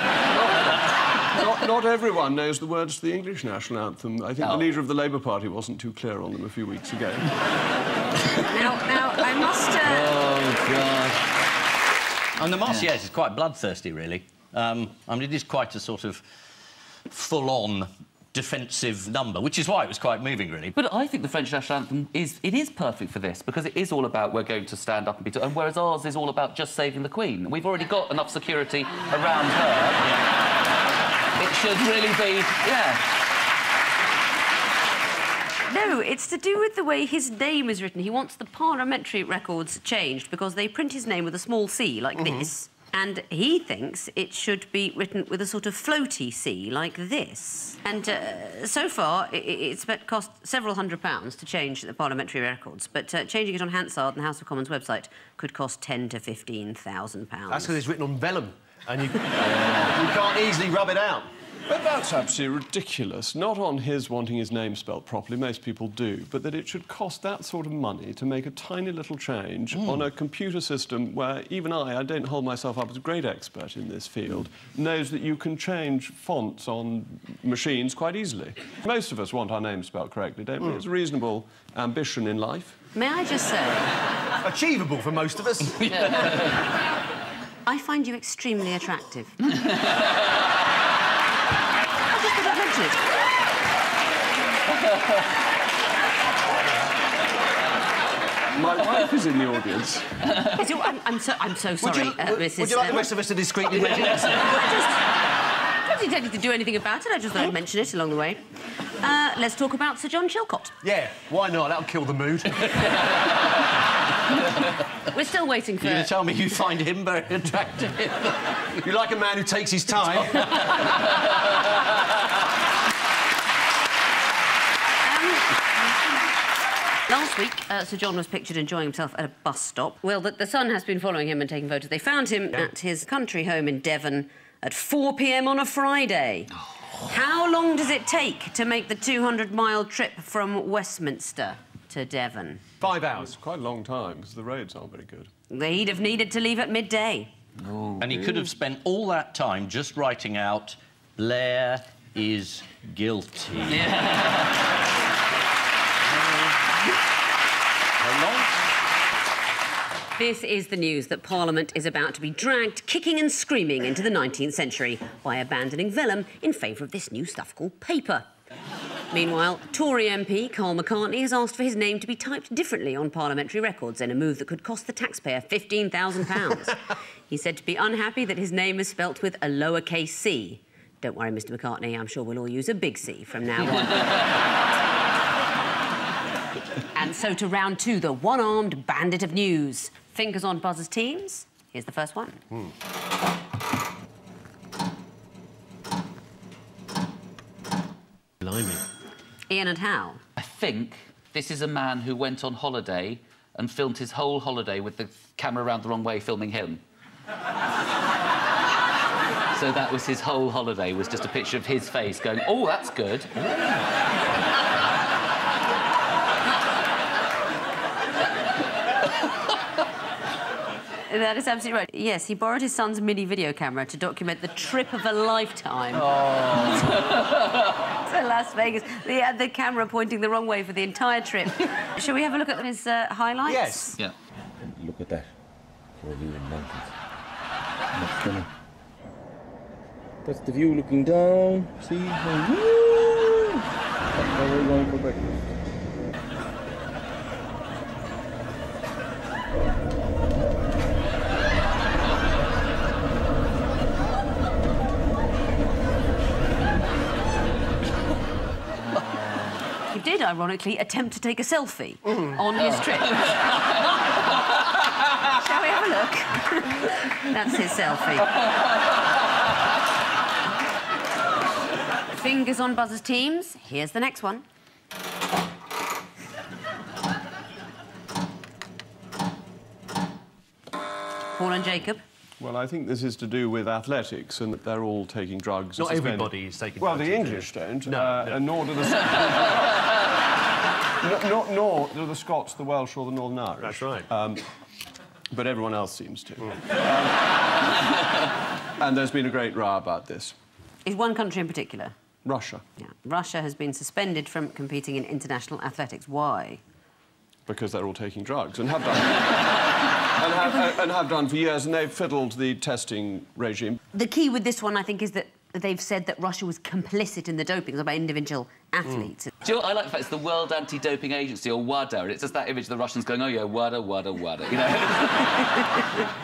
not, not everyone knows the words to the English national anthem. I think Oh. the leader of the Labour Party wasn't too clear on them a few weeks ago. Now, now I must. Uh, Oh God. And the Marseillaise is quite bloodthirsty, really. Um, I mean, it is quite a sort of full-on defensive number, which is why it was quite moving, really. But I think the French national anthem is it is perfect for this because it is all about we're going to stand up and be. and whereas ours is all about just saving the Queen. We've already got enough security around her. It should really be, yeah. no, it's to do with the way his name is written. He wants the parliamentary records changed because they print his name with a small c, like this. And he thinks it should be written with a sort of floaty C, like this. And uh, so far, i- i it's cost several hundred pounds to change the parliamentary records, but uh, changing it on Hansard and the House of Commons website could cost ten to fifteen thousand pounds. that's because it's written on vellum, and you, you can't easily rub it out. But that's absolutely ridiculous. Not on his wanting his name spelt properly, most people do, but that it should cost that sort of money to make a tiny little change hmm. on a computer system where even I, I don't hold myself up as a great expert in this field, knows that you can change fonts on machines quite easily. Most of us want our names spelt correctly, don't we? Hmm. It's a reasonable ambition in life. May I just say, Achievable for most of us. I find you extremely attractive. I just thought I'd mention it. My wife is in the audience. Is your- I'm, I'm so, I'm so Would sorry, you, uh, would, Mrs. would you like uh, the rest of us to discreetly mention this? I just don't intending to do anything about it. I just thought I'd mention it along the way. Uh, let's talk about Sir John Chilcot. Yeah, why not? That'll kill the mood. We're still waiting for. You're going to tell me you find him very attractive? you like a man who takes his time? Last week, uh, Sir John was pictured enjoying himself at a bus stop. Well, the, the Sun has been following him and taking photos. They found him at his country home in Devon at 4 p.m. on a Friday. How long does it take to make the 200-mile trip from Westminster to Devon? Five hours. Quite a long time, because the roads aren't very good. He'd have needed to leave at midday. Oh, and he could have spent all that time just writing out Blair is guilty. How? This is the news that Parliament is about to be dragged kicking and screaming into the 19th century by abandoning vellum in favour of this new stuff called paper. Meanwhile, Tory MP Karl McCartney has asked for his name to be typed differently on parliamentary records in a move that could cost the taxpayer £15,000. He's said to be unhappy that his name is spelt with a lowercase c. Don't worry, Mr McCartney, I'm sure we'll all use a big C from now on. And so to round two, the one-armed bandit of news. Fingers on buzzers teams. Here's the first one. Hmm. Blimey. Ian and Hal. I think this is a man who went on holiday and filmed his whole holiday with the camera around the wrong way, filming him. so that was his whole holiday, was just a picture of his face going, oh, that's good. That is absolutely right. Yes, he borrowed his son's mini video camera to document the trip of a lifetime. Oh. to Las Vegas. He had the camera pointing the wrong way for the entire trip. Shall we have a look at his uh, highlights? Yes. Yeah. Look at that. Four viewing mountains. That's gonna. That's the view looking down. See? Woo! That's where we're going for breakfast. Ironically, attempt to take a selfie on his trip. Shall we have a look? That's his selfie. Fingers on Buzz's teams. Here's the next one. Paul and Jacob. Well, I think this is to do with athletics and that they're all taking drugs. and Not suspended. everybody is taking Well, drugs the English don't, No, uh, no. and nor do the... no, not, nor do the Scots, the Welsh or the Northern Irish. That's right. Um, but everyone else seems to. Hmm. Um, and there's been a great row about this. Is one country in particular? Russia, Yeah. Russia has been suspended from competing in international athletics. Why? because they're all taking drugs and have done. and, have, and have done for years, and they've fiddled the testing regime. The key with this one, I think, is that they've said that Russia was complicit in the doping by individual athletes. Do you know I like the fact it's the World Anti-Doping Agency, or WADA, and it's just that image of the Russians going, oh, yeah, WADA, WADA, WADA, you know?